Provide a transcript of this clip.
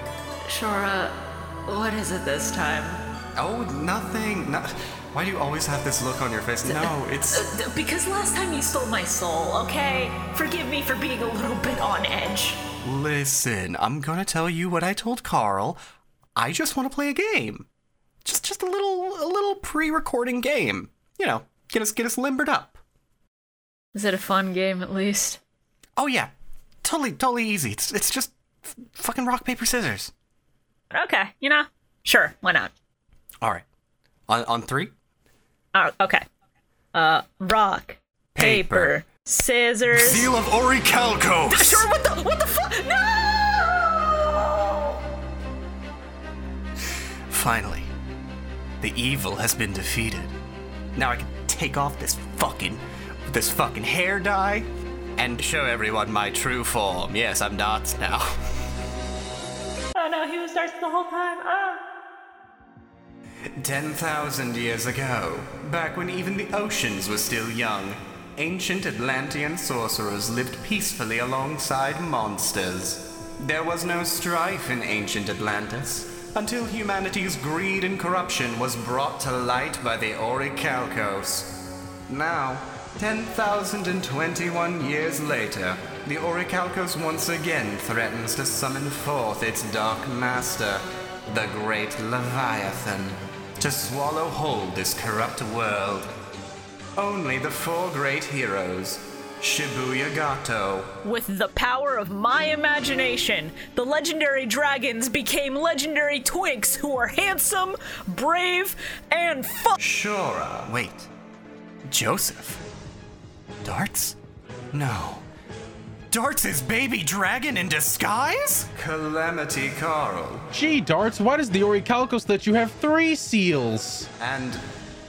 Shora, what is it this time? Oh, nothing. No- Why do you always have this look on your face? No, it's. Uh, th- because last time you stole my soul, okay? Forgive me for being a little bit on edge. Listen, I'm gonna tell you what I told Carl. I just want to play a game. Just, just a little, a little pre-recording game. You know, get us, get us limbered up. Is it a fun game at least? Oh yeah, totally, totally easy. It's, it's just f- fucking rock paper scissors. Okay, you know? Sure, why not? All right, on on three. Uh, okay. Uh, rock, Paper. paper, scissors. Seal of Ori Calcos. Sure, what the, what the fuck? No! Finally, the evil has been defeated. Now I can take off this fucking this fucking hair dye and show everyone my true form. Yes, I'm Darts now. Oh no, he was darts the whole time. Ah. 10,000 years ago, back when even the oceans were still young, ancient Atlantean sorcerers lived peacefully alongside monsters. There was no strife in ancient Atlantis until humanity's greed and corruption was brought to light by the Orichalcos. Now, 10,021 years later, the Orichalcos once again threatens to summon forth its dark master, the great Leviathan, to swallow whole this corrupt world. Only the four great heroes, Shibuya Gato, With the power of my imagination, the legendary dragons became legendary twinks who are handsome, brave, and fu- Shora. Wait. Joseph? Darts? No. Darts is baby dragon in disguise? Calamity Carl. Gee, Darts, why does the Orichalcos let you have three seals? And